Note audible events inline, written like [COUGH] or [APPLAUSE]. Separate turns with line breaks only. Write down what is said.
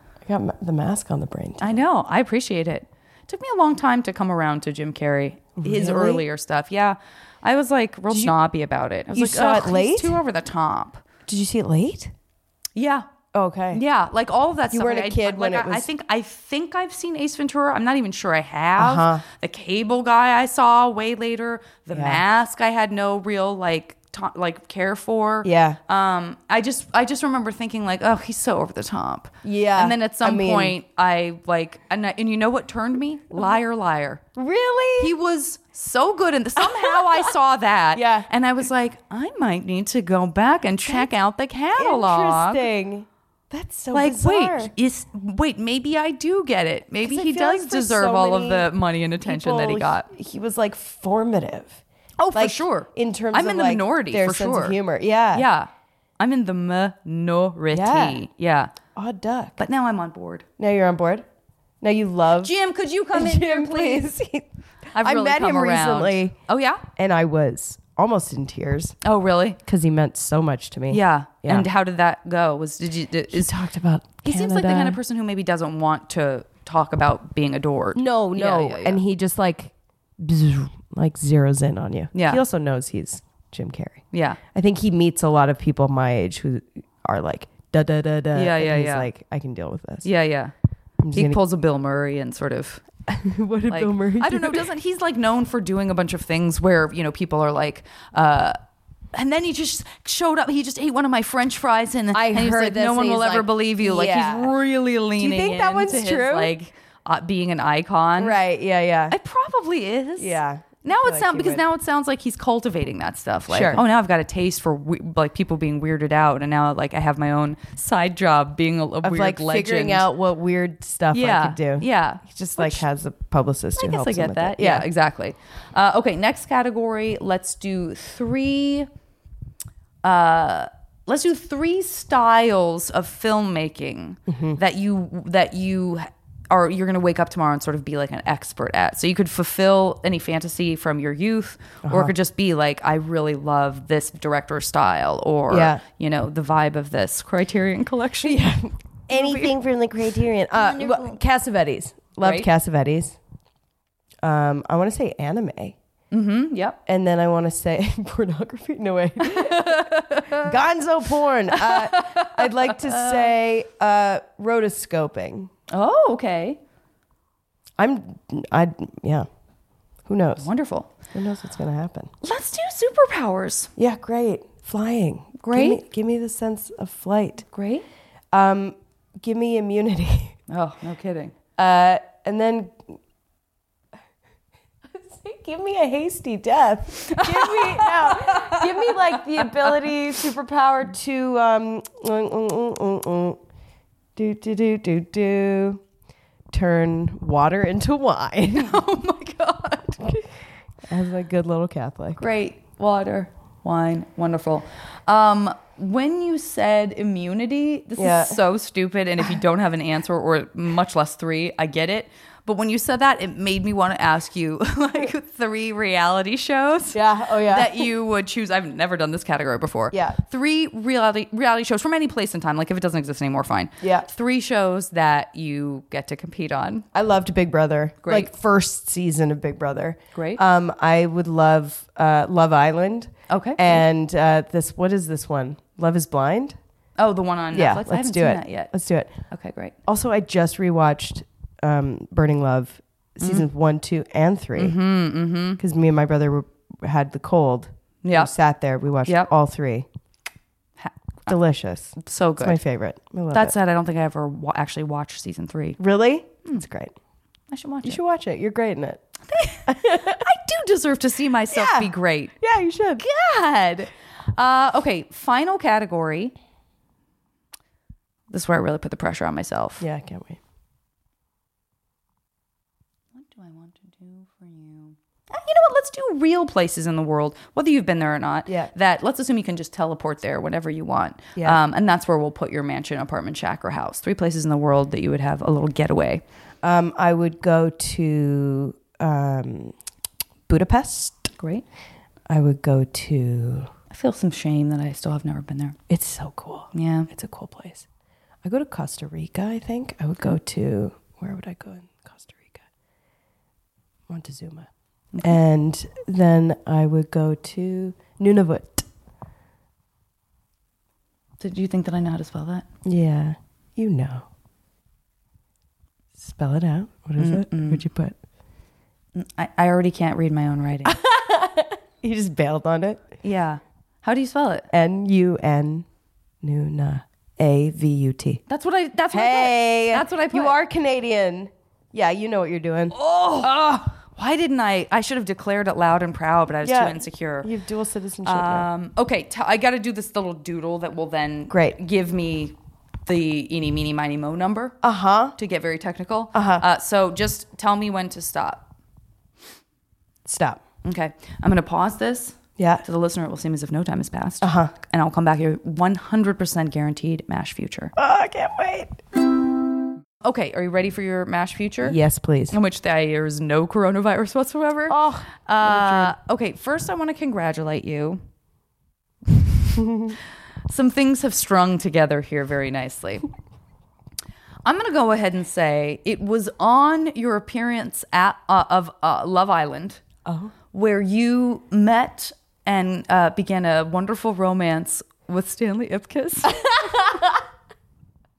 I got ma- the mask on the brain.
I know. I appreciate it. Took me a long time to come around to Jim Carrey, his
Really?
earlier stuff. Yeah, I was like real snobby about it. I was
you
like,
saw it
"Ugh, he's
late?"
too over the top.
Did you see it late?
Yeah,
Okay.
yeah, like all of that.
You
stuff.
weren't
Like,
a
I-
kid when
like,
it
I- I
was-
think I think I've seen Ace Ventura. I'm not even sure I have.
Uh-huh.
The Cable Guy I saw way later. The
Yeah.
Mask I had no real like to like care for.
Yeah.
Um. I just I just remember thinking like, oh, he's so over the top.
Yeah,
And then at
I
some
mean-
point, I like and I, and you know what turned me? Liar, liar.
Really?
He was so good, and somehow
[LAUGHS]
I saw that.
Yeah.
And I was like, I might need to go back and check out the catalog
Interesting. That's so
like
bizarre.
wait is wait maybe i do get it maybe
'Cause I
he
feel
does
like for
deserve
so
all of
many
the money and attention that he
people,
got
He, he was like formative.
Oh, for
Like,
sure.
In terms,
I'm
of
in the
like,
minority,
Their
for
sense
sure.
of humor. Yeah.
yeah i'm in the minority
Yeah.
yeah,
Odd duck.
but now i'm on board
Now you're on board. Now you love
jim could you [LAUGHS]
[LAUGHS]
come in here please i've
I
really
met
come
him
around.
recently.
oh yeah
[LAUGHS] and I was almost in tears
oh really
because he meant so much to me.
yeah.
Yeah.
and how did that go was did you did, is
talked about.
he seems like the kind of person who maybe doesn't want to talk about being adored
No,
Yeah,
no.
yeah, yeah.
And he just like, bzz, like zeroes in on you.
Yeah.
He also knows he's Jim Carrey.
yeah
I think he meets a lot of people my age who are like da da da da.
Yeah,
and
yeah,
he's
yeah.
Like I can deal with this.
yeah yeah
I'm just
he
gonna-
pulls a bill murray and sort of
[LAUGHS] what did
like
Bill Murray?
I don't know.
do?
Doesn't he's like known for doing a bunch of things where you know people are like. uh and then he just showed up. He just ate one of my French fries, and
I
and he was
heard
like,
this,
"No
and
one
he's
will ever
like,
believe you." Like
yeah.
he's really leaning.
think that
into
one's
his,
true?
like uh, being an icon,
[LAUGHS] Right. Yeah. Yeah.
It probably is.
Yeah.
Now
I feel
it
like
sounds
he
because
would.
now it sounds like he's cultivating that stuff. Like,
Sure.
oh, now I've got a taste for we- like people being weirded out, and now like I have my own side job being a, a
of
weird
like
legend.
figuring out what weird stuff I
Yeah.
could do.
Yeah.
He just like has a publicist who
I guess
helps
I
him
get
with
that.
it.
Yeah, exactly. Uh, okay, next category. Let's do three. Uh, let's do three styles of filmmaking
Mm-hmm.
that you that you are you're going to wake up tomorrow and sort of be like an expert at. So you could fulfill any fantasy from your youth, or
Uh-huh.
it could just be like, I really love this director style, or
Yeah.
you know, the vibe of this
[LAUGHS]
Criterion Collection.
[LAUGHS] Anything from the Criterion. Uh, well, Cassavetes.
Right.
Loved Cassavetes. Um, I want to say anime,
Mm, yep.
and then I want to say [LAUGHS] pornography. No [LAUGHS] way. Gonzo porn. Uh, I'd like [LAUGHS] to say uh, rotoscoping.
Oh, okay.
I'm. I yeah. Who knows?
Wonderful.
Who knows what's gonna happen?
Let's do superpowers.
Yeah, great. Flying. Give me,
Great.
give me the sense of flight.
Great.
Um, give me immunity. [LAUGHS]
Oh, no kidding.
Uh, and then [LAUGHS] give me a hasty death. Give me no, give me like the ability, superpower to um, do do do do do turn water into wine
Oh my God.
as a good little Catholic.
Great. Water, wine, wonderful. Um, when you said immunity, this
Yeah.
is so stupid. And if you don't have an answer, or much less three, I get it. But when you said that, it made me want to ask you [LAUGHS] like three reality shows.
Yeah. Oh yeah.
that you would choose. I've never done this category before.
Yeah.
Three reality reality shows from any place in time. Like if it doesn't exist anymore, fine.
Yeah.
Three shows that you get to compete on.
I loved Big Brother.
Great.
Like first season of Big Brother.
Great.
Um, I would love uh, Love Island.
Okay.
And uh, this, what is this one? Love is Blind.
Oh, the one on
yeah.
Netflix.
Let's
I haven't
do
seen
it.
that yet.
Let's do it.
Okay, great.
Also, I just rewatched um, Burning Love seasons one, two, and 3 Because me and my brother were, had the cold.
Yeah.
We sat there. We watched
Yep.
all three.
Ha-
Delicious.
So
It's
good.
my favorite. I love
that
That's
said, I don't think I ever wa- actually watched season three.
really. It's great.
I should watch
You
it.
should watch it. You're great in it.
I do deserve to see myself
Yeah.
be great.
Yeah, you should.
God. Uh, okay, final category. This is where I really put the pressure on myself.
Yeah, I can't wait.
What do I want to do for you? Uh, You know what? Let's do real places in the world, whether you've been there or not.
Yeah.
That let's assume you can just teleport there whenever you want.
Yeah.
Um, and that's where we'll put your mansion, apartment, shack, or house. Three places in the world that you would have a little getaway.
Um, I would go to um, Budapest.
Great.
I would go to.
I feel some shame that I still have never been there.
It's so cool.
Yeah.
It's a cool place. I go to Costa Rica. I think I would go to where would I go in Costa Rica? Montezuma, and then I would go to Nunavut.
Did you think that I know how to spell that?
Yeah, you know. Spell it out. What is it? What'd you put?
Mm, I, I already can't read my own writing.
You just bailed on it.
[LAUGHS] yeah. How do you spell it?
N U N Nuna A V U T.
That's what I. That's what
Hey,
I put. That's what I put.
You are Canadian. Yeah, you know what you're doing.
Oh. Ah. why didn't I? I should have declared it loud and proud, but I was
Yeah.
too insecure.
You have dual citizenship. now.
Um, okay, t- I got to do this little doodle that will then
Great.
give me the eeny, meeny, miny, mo number.
Uh huh.
to get very technical. Uh-huh. So just tell me when to stop.
Stop.
Okay, I'm going to pause this.
Yeah.
To the listener, it will seem as if no time has passed. Uh huh. And I'll come back here 100% guaranteed MASH future.
Oh, I can't wait.
Okay, are you ready for your MASH future?
Yes, please.
In which there is no coronavirus whatsoever.
Oh,
Uh, okay, first I want to congratulate you. [LAUGHS] Some things have strung together here very nicely. I'm going to go ahead and say it was on your appearance at uh, of uh, Love Island where you met and uh, began a wonderful romance with Stanley Ipkiss.